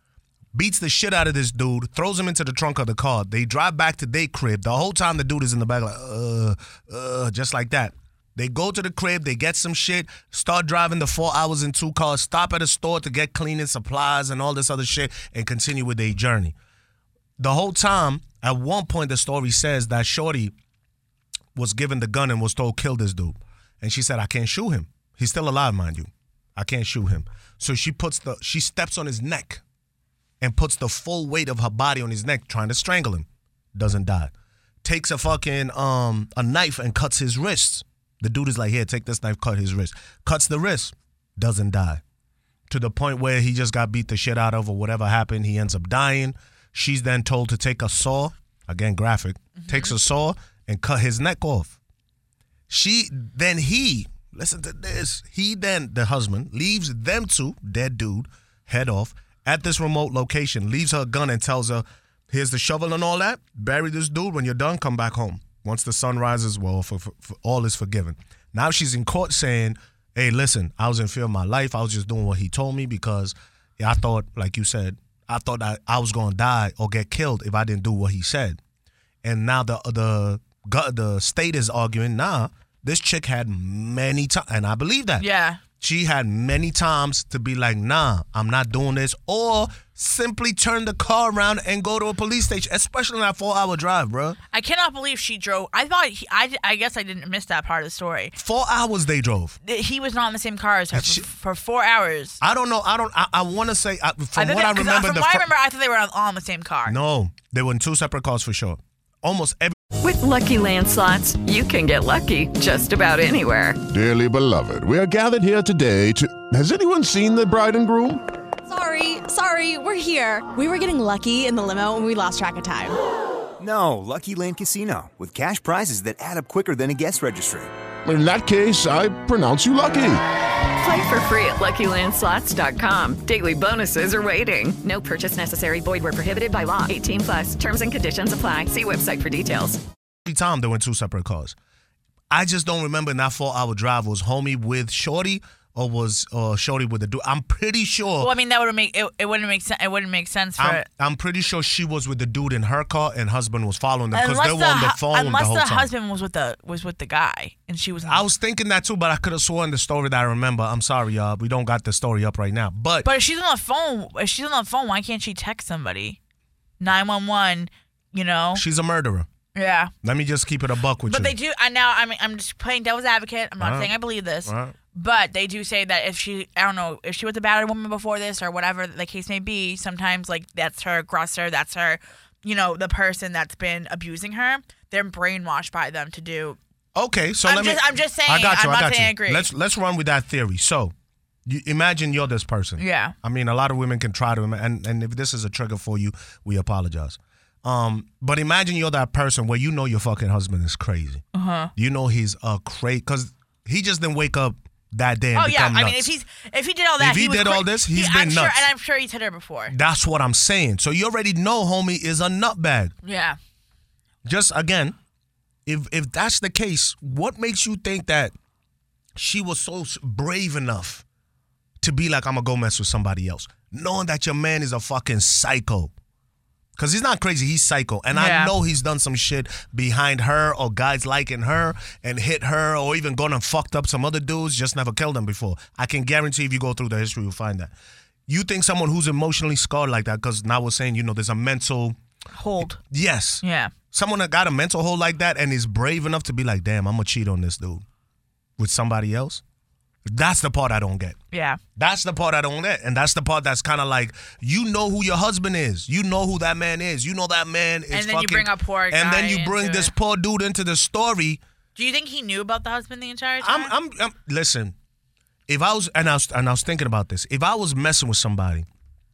Beats the shit out of this dude, throws him into the trunk of the car. They drive back to their crib. The whole time the dude is in the back, like, uh, uh, just like that. They go to the crib, they get some shit, start driving the four hours in two cars, stop at a store to get cleaning supplies and all this other shit, and continue with their journey. The whole time, at one point, the story says that Shorty was given the gun and was told kill this dude and she said i can't shoot him he's still alive mind you i can't shoot him so she puts the she steps on his neck and puts the full weight of her body on his neck trying to strangle him doesn't die takes a fucking um a knife and cuts his wrists the dude is like here take this knife cut his wrist cuts the wrist doesn't die to the point where he just got beat the shit out of or whatever happened. He ends up dying. She's then told to take a saw, again graphic, takes a saw and cut his neck off. She then he, listen to this, he then the husband leaves them two, dead dude, head off at this remote location, leaves her a gun and tells her, here's the shovel and all that. Bury this dude. When you're done, come back home. Once the sun rises, well, for, for, for all is forgiven. Now she's in court saying, hey, listen, I was in fear of my life. I was just doing what he told me because I thought, like you said, I thought I, I was going to die or get killed if I didn't do what he said and now the the go- the state is arguing, nah, this chick had many times, and I believe that. yeah She had many times to be like, nah, I'm not doing this, or simply turn the car around and go to a police station, especially on that four hour drive, bruh. I cannot believe she drove. I thought he, I, I guess I didn't miss that part of the story. Four hours they drove. That He was not in the same car as her She- for, for four hours. I don't know. I don't. I, I want to say I, from thought what they- I 'cause uh, remember. From the what fir- I remember, I thought they were all on the same car. No, they were in two separate cars for sure. Almost every. With Lucky Land slots, you can get lucky just about anywhere. Dearly beloved, we are gathered here today to. Has anyone seen the bride and groom? Sorry, sorry, we're here. We were getting lucky in the limo and we lost track of time. No, Lucky Land Casino, with cash prizes that add up quicker than a guest registry. In that case, I pronounce you lucky. Play for free at LuckyLandSlots.com. Daily bonuses are waiting. No purchase necessary. Void were prohibited by law. 18 plus. Terms and conditions apply. See website for details. every time they went two separate cars. I just don't remember in that four hour drive was homie with Shorty or was uh, Shorty with the dude. I'm pretty sure. Well, I mean that would make it, it wouldn't make sense. It wouldn't make sense for I'm, I'm pretty sure she was with the dude in her car and husband was following them because unless they were on the hu- phone the unless whole the time. husband was with the was with the guy and she was. I was thinking that too, but I could have sworn the story that I remember. I'm sorry, y'all. We don't got the story up right now. But But if she's on the phone, if she's on the phone, why can't she text somebody? Nine one one, you know. she's a murderer. yeah. Let me just keep it a buck with But you. they do. I now. I mean, I'm just playing devil's advocate. I'm not Alright. saying I believe this, Alright. but they do say that if she, I don't know, if she was a battered woman before this or whatever the case may be, sometimes like that's her aggressor, that's her, you know, the person that's been abusing her. They're brainwashed by them to do. Okay, so I'm let just- me. I'm just saying, I got you. I'm I not got saying you. I agree. Let's let's run with that theory. So, you imagine you're this person. Yeah. I mean, a lot of women can try to, ima- and and if this is a trigger for you, we apologize. Um, but imagine you're that person where you know your fucking husband is crazy. Uh huh. You know he's a crazy because he just didn't wake up that day. And Oh yeah. become I mean, if nuts. he's if he did all that, If he was did cra- all this, he- he's I'm been sure, nuts. and I'm sure he's hit her before. that's what I'm saying. So you already know, homie, is a nutbag. Yeah. just again, if if that's the case, what makes you think that she was so s- brave enough to be like, "I'm gonna go mess with somebody else," knowing that your man is a fucking psycho? Cause he's not crazy, he's psycho, and I Yeah. know he's done some shit behind her or guys liking her and hit her or even gone and fucked up some other dudes, just never killed them before. I can guarantee if you go through the history, you'll find that. You think someone who's emotionally scarred like that? Because now we're saying, you know, there's a mental hold. Yes. Yeah. Someone that got a mental hold like that and is brave enough to be like, damn, I'm gonna cheat on this dude with somebody else. That's the part I don't get. Yeah. That's the part I don't get. And that's the part that's kind of like, you know who your husband is. You know who that man is. You know that man is And then you fucking- bring a poor And guy then you bring into this it. poor dude into the story. Do you think he knew about the husband the entire time? I'm, I'm, I'm, listen, if I was, and I was, and I was thinking about this, if I was messing with somebody